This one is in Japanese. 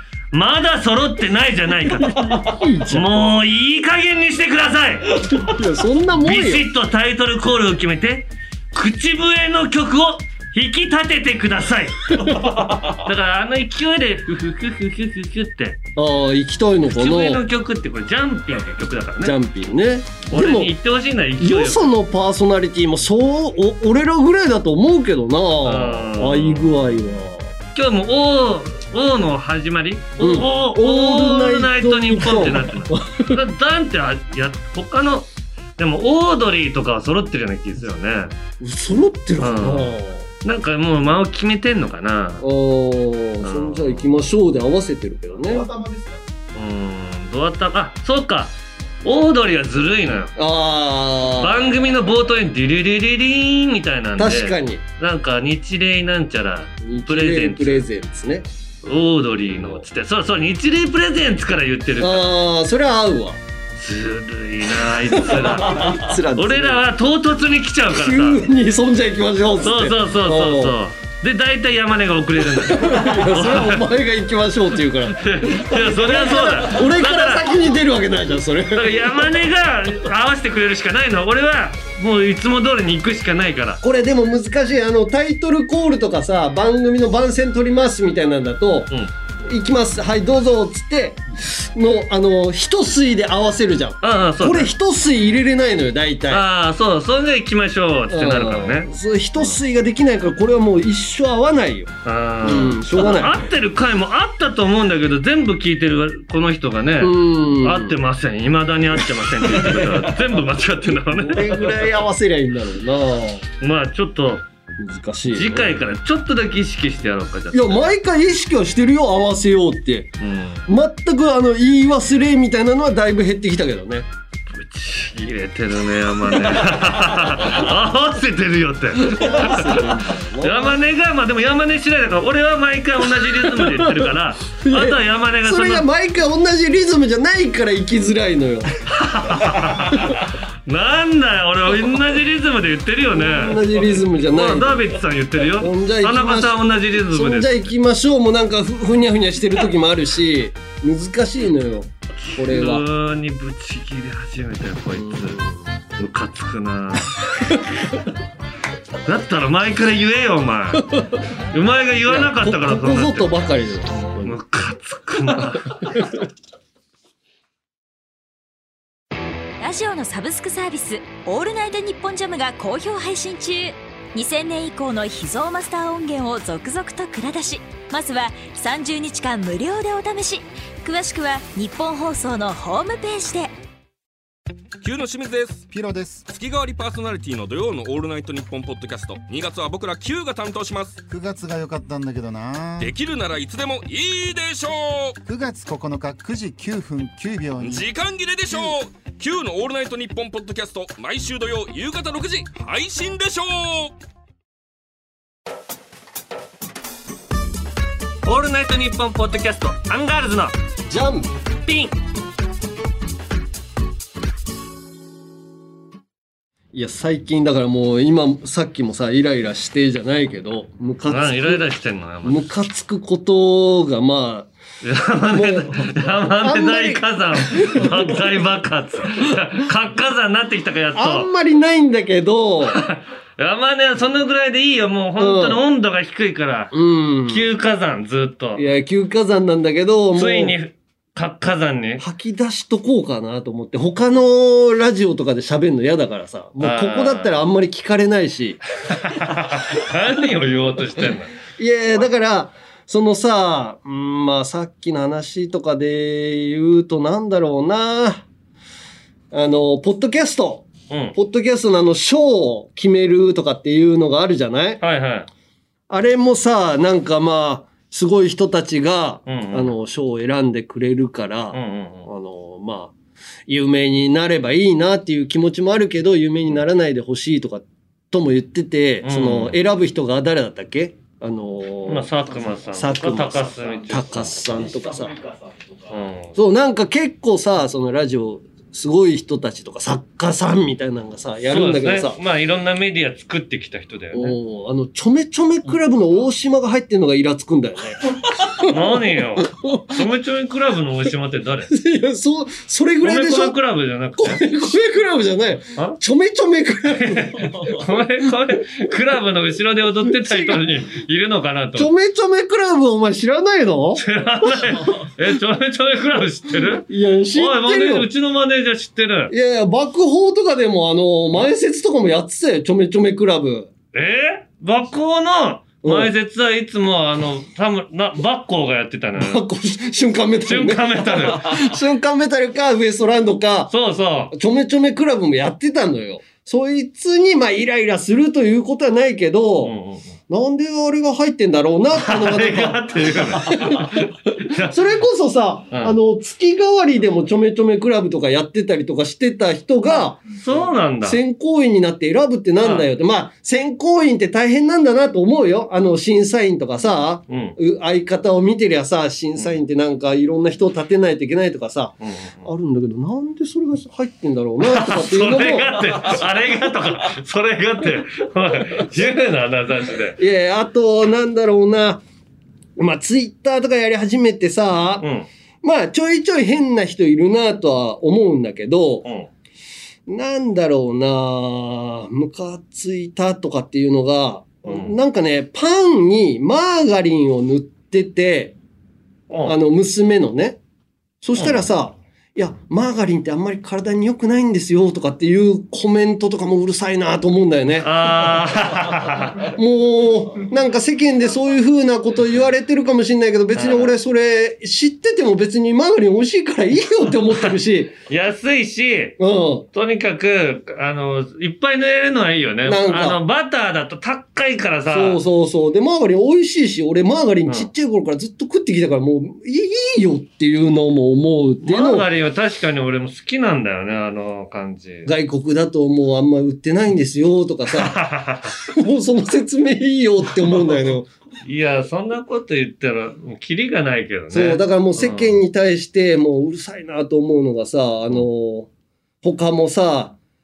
まだ揃ってないじゃないかといい じゃん。もういい加減にしてくださいいや、そんなもんビシよ。ッとタイトルコールを決めて口笛の曲を引き立ててくだ さいだからあの勢いでフフフフフフフってああ、行きたいのか口笛なの。曲ってこれジャンピンの曲だからジねャンピンね。で俺もに、言ってほしいんだ勢いよよそのパーソナリティもそう、お俺らぐらいだと思うけどうな。んあい具合は。今日も「おー」「おー」の始まり「うんおー」オオーールルナナイイトトニニッッポンポン」ってなってますダンってあや他のでもオードリーとかは揃ってるような気するよね揃ってるかな。あうんなんかもう間を決めてんのかなあー、そんじゃあ行きましょうで合わせてるけどね。うーん、どうだったか。そうか。オードリーはずるいのよ。あ番組の冒頭にデュリリリリーンみたいなんあ、で。確かに。なんか日例なんちゃら、プレゼンツプレゼンツね。オードリーのつって。そうそう、日例プレゼンツから言ってる。ああ、それは合うわ。ずるいな、あいつら。 あいつら俺らは唐突に来ちゃうからさ。急にそんじゃ行きましょうっつって。そうそうそうそうあそう。で、大体山根が遅れるんだよ。 ーいやそれはお前が行きましょうって言うから。いや、そりゃそうだ。俺かだからら先に出るわけないじゃん、それ。だから山根が合わせてくれるしかないの。俺は、もういつも通りに行くしかないから。これでも難しい。あの、タイトルコールとかさ、番組の番宣取りますみたいなんだと、うん。行きます、はい、どうぞ、っつって、の、あの、一吸いで合わせるじゃん。ああ、そうだ。これ一吸い入れれないのよ、大体。ああそうそれで行きましょうってなるからうねんそう一吸いができないから、これはもう一生合わないよ。あうん、しょうがあな合ってる回もあったと思うんだけど全部聞いてるこの人がねい。うん。合ってませんいまだに合ってませんって言ってるから全部間違ってんだろうどれぐねらい合わせりゃいいんだろうまあちょっとな難しい、次回。からちょっとだけ意識してやろうかじゃあいや、毎回意識はしてるよ、合わせようって。うん全くあの、言い忘れみたいなのはだいぶ減ってきたけどね。ぶち切れてるね山根合わせてるよっ て山根がまあでも山根次第だから俺は毎回同じリズムで言ってるからあ とは山根がそそれがの毎回同じリズムじゃないから行きづらいのよ。なんだよ俺 は同じリズムで言ってるよね同じリズムじゃ ないまあ、の。ダーベッジさん言ってるよ。ほんじゃ行田きまし中さん同じリズそムんでじゃす。行きましょうもなんかふふにゃふにゃしてる時もあるし、難しいのよ、これは。急にぶち切り始めたよ、こいつ。ムカつくな。 だったら前から言えよ、お 前。お前が言わなかったから、こここなぞってとばかりだよ。ムカつくな。ラジオのサブスクサービス「オールナイトニッポンジャム」が好評配信中2000年以降の秘蔵マスター音源を続々と蔵出しまずは30日間無料でお試し詳しくは日本放送のホームページで急の清水ですピロです。月替わりパーソナリティの土曜のオールナイトニッポンポッドキャスト2月は僕ら Q が担当します9月が良かったんだけどな。できるならいつでもいいでしょ9月9日9時9分9秒うに。時間切れでしょう Q のオールナイトニッポンポッドキャスト毎週土曜夕方6時配信でしょう オールナイトニッポンポッドキャスト、アンガールズのジャンピン。いや、最近だからもう今、さっきもさ、イライラしてじゃないけど、ムカあつイライく。ラしてんの、山根。ムカつくことが、まあ、山根もう山根大火山、爆開爆発。活火山になってきたか、やっと。あんまりないんだ けど、う山根はそのぐらいでいいよ。もう本当に温度が低いから。ん。急火山ずっと。いや、急火山なんだけど、もうついにか火山に 吐き出しとこうかなと思って、他のラジオとかで喋るの嫌だからさ、もうここだったらあんまり聞かれないし、何を言おうとしてんのいやいや、だから、そのさ、うんまあさっきの話とかで言うとなんだろうな、あの、ポッドキャスト、うんポッドキャストのあの、賞を決めるとかっていうのがあるじゃないはいはいあれもさ、なんかまあ、すごい人たちが、うんうんあの、賞を選んでくれるから、うんうんうんあの、まあ、有名になればいいなっていう気持ちもあるけど、有名にならないでほしいとか、とも言ってて、うんその、選ぶ人が誰だったっけあのーまあ、佐久間さんとか佐久間さ高ん須光代高須さんとかさ。うんそう、なんか結構さ、そのラジオ、すごい人たちとか、作家さんみたいなのがさ、やるんだけどそうさです、ねまあいろんなメディア作ってきた人だよ ねおーあの、ちょめちょめクラブの大島が入ってるのがイラつくんだよね。何よちょめちょめクラブの大島って誰いや、そう、それぐらいで米しょ粉クラブじゃなくこてれ、これクラブじゃないあ。ちょめちょめクラブ。米粉クラブの後ろで踊ってた人にいるのかなちょとめちょめクラブお前知らないの知らないえちょめちょめクラブ知ってるいや、知おいっマてネージるャーよう。ちのマネージャー知ってるいやいや、爆砲とかでも、あの、前説とかもやってたよ。ちょめちょめクラブ。えー、バッコーの前説はいつもあの、たむな、バッコーがやってたのよ。爆砲、瞬間メタル瞬 ね。間メタル。瞬間メタルか、ウエストランドか、そうそう。ちょめちょめクラブもやってたのよ。そいつに、まあ、イライラするということはないけど、うんうんうんなんであれが入ってんだろうな、このあ方れが。がっていうから。それこそさ、うんあの、月替わりでもちょめちょめクラブとかやってたりとかしてた人が、そうなんだ。選考員になって選ぶってなんだよって。まあ、選考員って大変なんだなと思うよ。あの、審査員とかさ、うん。うんう相方を見てりゃさ、審査員ってなんかいろんな人を立てないといけないとかさ、うんあるんだけど、なんでそれが入ってんだろうなとかっていう そのも、れいがって、あれがとか、それがって、おい言うな、な、雑誌で。やいや、あと、なんだろうな、まあ、ツイッターとかやり始めてさ、うん。まあ、ちょいちょい変な人いるなとは思うんだけど、うん。なんだろうなムカついたとかっていうのが、うんなんかね、パンにマーガリンを塗ってて、うんあの、娘のね。そしたらさ、いや、マーガリンってあんまり体に良くないんですよとかっていうコメントとかもうるさいなと思うんだよね。あー。 もう、なんか世間でそういう風なこと言われてるかもしれないけど、別に俺それ知ってても別にマーガリン美味しいからいいよって思ってるし、安いし、うん。とにかく、あの、いっぱい塗れるのはいいよね。なんかあの、バターだと高いからさ。そうそうそう。で、マーガリン美味しいし、俺マーガリンちっちゃい頃からずっと食ってきたから、もういいいいよっていうのも思うっていマうのーをガリンは確かに俺も好きなんだよね、あの感じ。 外国だともうあんま売ってないんですよとかさ、もうその説明いいよって思うんだよね。いや、そんなこと言ったら、もうキリがないけどね。そう、だからもう世間に対してもううるさいなと思うのがさ、あの、他もさ、